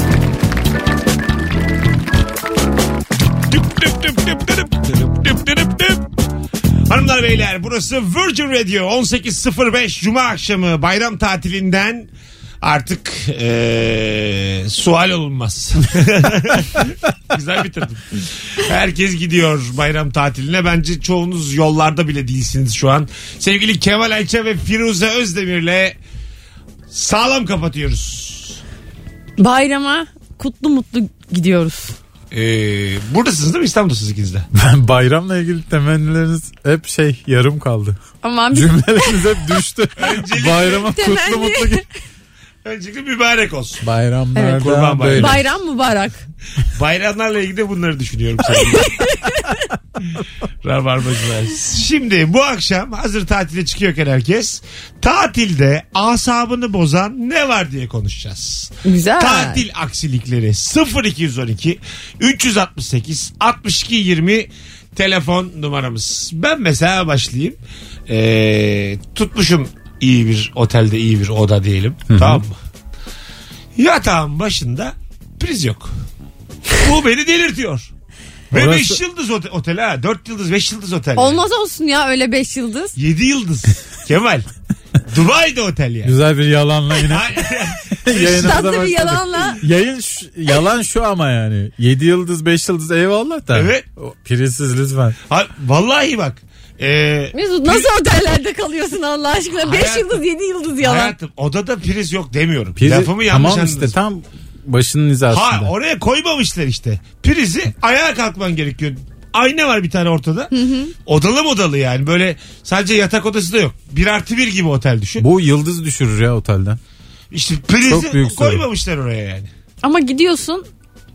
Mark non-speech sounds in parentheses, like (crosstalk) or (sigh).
Düp düp düp düp düp düp düp düp düp. Hanımlar beyler burası Virgin Radio 18.05 Cuma akşamı bayram tatilinden artık eee, sual olunmaz. (laughs) Güzel bitirdim. Herkes gidiyor bayram tatiline. Bence çoğunuz yollarda bile değilsiniz şu an. Sevgili Kemal Ayça ve Firuze Özdemir'le sağlam kapatıyoruz. Bayrama kutlu mutlu gidiyoruz. Ee, buradasınız değil mi? İstanbul'dasınız ikiniz de. (laughs) Ben bayramla ilgili temennileriniz hep şey (laughs) yarım kaldı. Aman (laughs) biz Cümleleriniz hep düştü. Bayrama Temenni. kutlu mutlu git. Öncelikle mübarek olsun. Bayramlardan Evet. Kurban bayramı. böyle. bayram mübarek. Bayramlarla ilgili de bunları düşünüyorum sanırım. Rabarbacılar. Şimdi bu akşam hazır tatile çıkıyorken herkes tatilde asabını bozan ne var diye konuşacağız. Güzel. Tatil aksilikleri 0212 368 62 20 telefon numaramız. Ben mesela başlayayım. Ee, tutmuşum iyi bir otelde iyi bir oda diyelim. Tamam mı? Yatağın başında priz yok. Bu beni delirtiyor. Ve Orası- 5 yıldız ote- otel ha. 4 yıldız 5 yıldız otel. Olmaz olsun ya öyle 5 yıldız. 7 (laughs) yıldız. Kemal. Dubai'de otel yani. Güzel bir yalanla yine yayınımıza Tatlı bir başladık. yalanla. Yayın şu- yalan şu ama yani. 7 yıldız 5 yıldız eyvallah da. Evet. O, Prizsiz lütfen. (laughs) ha, vallahi bak. Ee, Mesut nasıl otellerde kalıyorsun Allah aşkına? 5 Hayatım- yıldız 7 yıldız yalan. Hayatım odada priz yok demiyorum. Priz- Lafımı yanlış tamam anladınız. işte tam başının hizasında. Ha oraya koymamışlar işte. Prizi ayağa kalkman gerekiyor. Ayna var bir tane ortada. Odalı modalı yani. Böyle sadece yatak odası da yok. Bir artı bir gibi otel düşün. Bu yıldız düşürür (laughs) ya otelden. işte çok büyük prizi sorun. koymamışlar oraya yani. Ama gidiyorsun